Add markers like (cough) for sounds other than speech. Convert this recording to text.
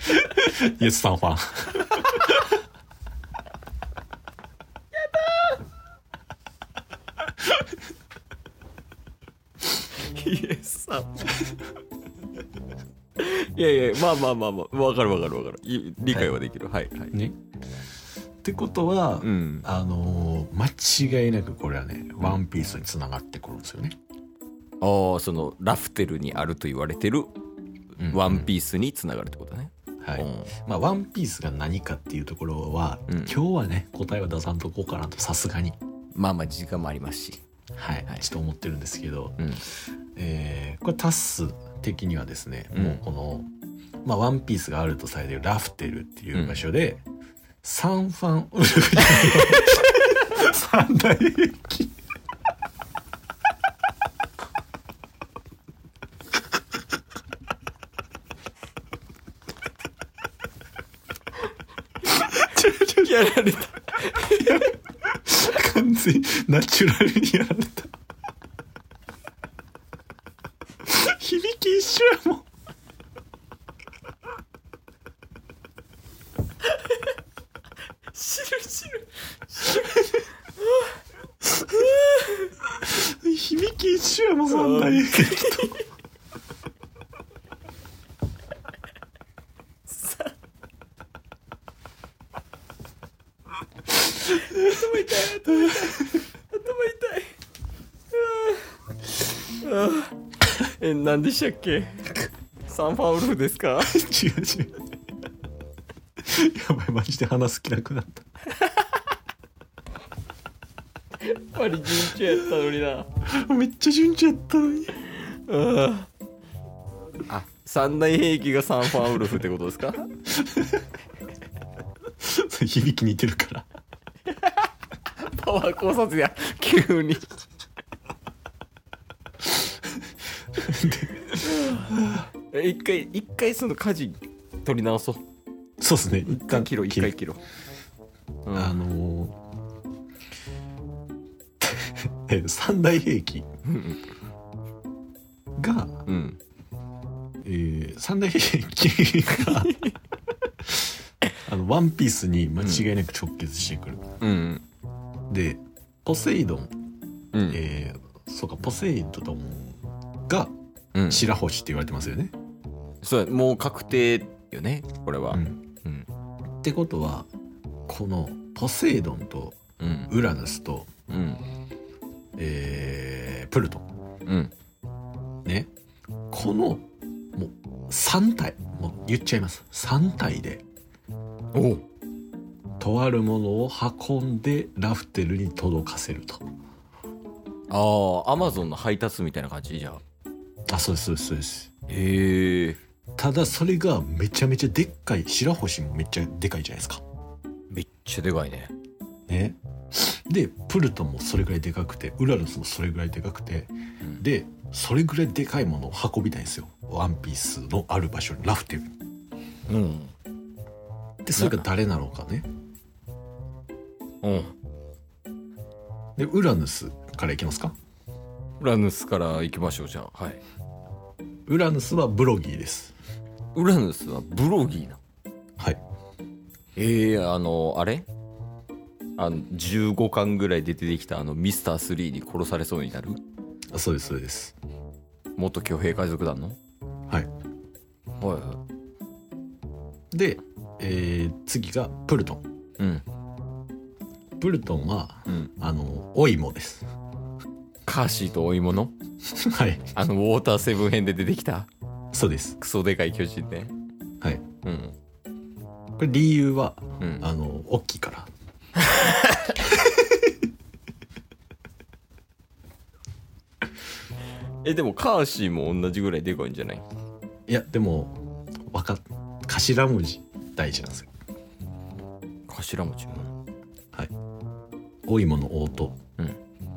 ー (laughs) イエスサンファンイエスさんいやいやまあまあまあまあわかるわかるわかるい理解はできるはいはい、ねってことは、うんあのー間違いなくこれはね「ワンピースにつながってくるんですよね。ああそのラフテルにあると言われてるワンピースにつながるってことね、はういんまあ、ワンピースが何かっていうところは、うん今日はね答えは出さんとこうかなとさすがに、まあまあ時間もありますしはいはいちょっと思ってるんですけど、うんえーこれタッス的にはですね、うんもうこの、まあ、ワンピースがあるとされているラフテルっていう場所で、サンファンウルフィンの三大 (laughs) 駅やられた完全にナチュラルにやられた響き一緒やもん知る知る響き一緒やもん三大駅頭痛い頭痛い頭痛いあーあーえ何でしたっけ (laughs) サンファウルフですか (laughs) 違う違うやばいマジで話す気なくなったやっぱり順調やったのになめっちゃ順調やったのにあーあ三大兵器がサンファウルフってことです (laughs) かそれ響き似てるからパワー考察や急にえ一回一回その家事取り直そうそうですね一一旦回切ろう一回切ろう、うんあのー (laughs) え三大兵器うんが、うんえー三大兵器があのワンピースに間違いなく直結してくる、うんでポセイドン、うんえーそうかポセイドンがうん白星って言われてますよね、そうもう確定よねこれはううんんうんってことはこのポセイドンとうんウラヌスと、うんえープルトンうんねこのもう3体もう言っちゃいます3体でおとあるものを運んでラフテルに届かせるとああアマゾンの配達みたいな感じじゃああそうですそうですそうですへえただそれがめちゃめちゃでっかい白星もめっちゃでかいじゃないですかめっちゃでかいねねでプルトンもそれぐらいでかくてウラヌスもそれぐらいでかくてうんでそれぐらいでかいものを運びたいんですよワンピースのある場所にラフテルにうんでそれが誰なのかねうんでウラヌスからいきますかウラヌスから行きましょうじゃあはいウラヌスはブロギーですウラヌスはブロギーなはいええあのあれあの15巻ぐらい出てきたあのミスター3に殺されそうになるあそうですそうです元挙兵海賊団のはいはいはで、えー次がプルトンいうんプルトンはうんあのお芋です (laughs) カーシーとお芋のはいあのウォーターセブン編で出てきたそうですクソでかい巨人ねはいうんこれ理由はうんあの大きいからえでもカーシーも同じぐらいでかいんじゃないいやでもわかっ頭文字大事なんですよ頭文字うんはいお芋の「お」とうん